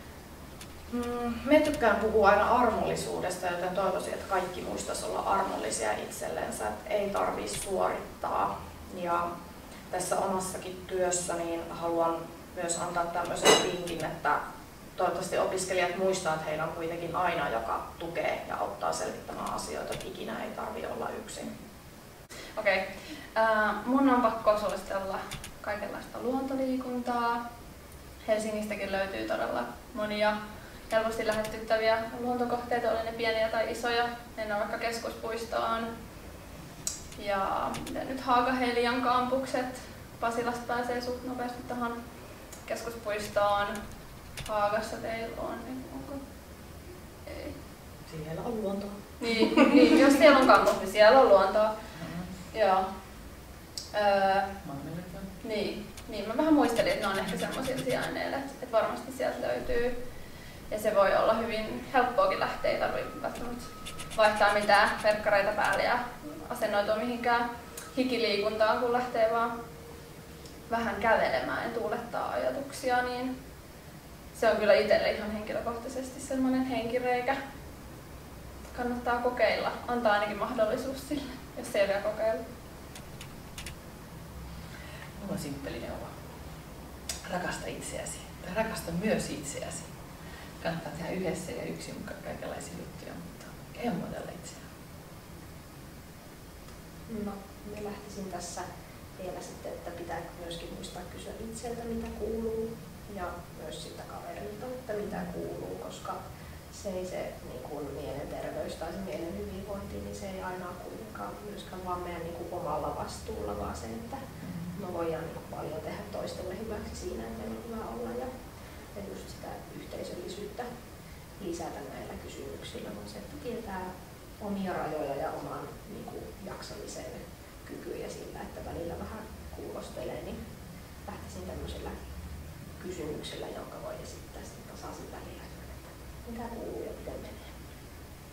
Mm, me tykkään puhua aina armollisuudesta, joten toivoisin, että kaikki muistaisi olla armollisia itsellensä, että ei tarvitse suorittaa. Ja tässä omassakin työssä niin haluan myös antaa tämmöisen vinkin, että toivottavasti opiskelijat muistaa, että heillä on kuitenkin aina, joka tukee ja auttaa selvittämään asioita, että ikinä ei tarvi olla yksin. Okei. Okay. Äh, mun on pakko suositella kaikenlaista luontoliikuntaa. Helsingistäkin löytyy todella monia helposti lähestyttäviä luontokohteita, oli ne pieniä tai isoja. Mennään vaikka keskuspuistoon. Ja nyt Haagahelian kampukset. Pasilasta pääsee suht nopeasti tähän keskuspuistoon. Haagassa teillä on, niin onko? Ei. Siellä on luontoa. Niin, niin jos siellä on kampus, niin siellä on luontoa. Mm-hmm. Joo. Öö, niin, niin, mä vähän muistelin, että ne on ehkä semmoisia sijainneilla, että, että varmasti sieltä löytyy. Ja se voi olla hyvin helppoakin lähteä, ei tarvitse välttämättä vaihtaa mitään verkkareita päälle ja asennoitua mihinkään hikiliikuntaan, kun lähtee vaan vähän kävelemään ja tuulettaa ajatuksia, niin se on kyllä itselle ihan henkilökohtaisesti sellainen henkireikä. Kannattaa kokeilla, antaa ainakin mahdollisuus sille, jos ei vielä kokeilla. Mulla on simppeli neuvo. Rakasta itseäsi. Tai rakasta myös itseäsi. Kannattaa tehdä yhdessä ja yksin kaikenlaisia juttuja, mutta hemmotella itseään. No, me lähtisin tässä vielä sitten, että pitää myöskin muistaa kysyä itseltä, mitä kuuluu ja myös sitä kaverilta, että mitä kuuluu, koska se ei se niin kuin mielenterveys tai se mielen hyvinvointi, niin se ei aina kuitenkaan myöskään vaan meidän niin kuin omalla vastuulla, vaan se, että me voidaan niin kuin paljon tehdä toistemme hyväksi siinä, että meillä on hyvä olla ja, ja just sitä yhteisöllisyyttä lisätä näillä kysymyksillä, mutta se, että tietää omia rajoja ja oman niin kuin, jaksamisen kykyjä sillä, että välillä vähän kuulostelee, niin lähtisin tämmöisellä kysymyksellä, jonka voi esittää sitten tasaisin välillä, että mitä kuuluu ja miten menee.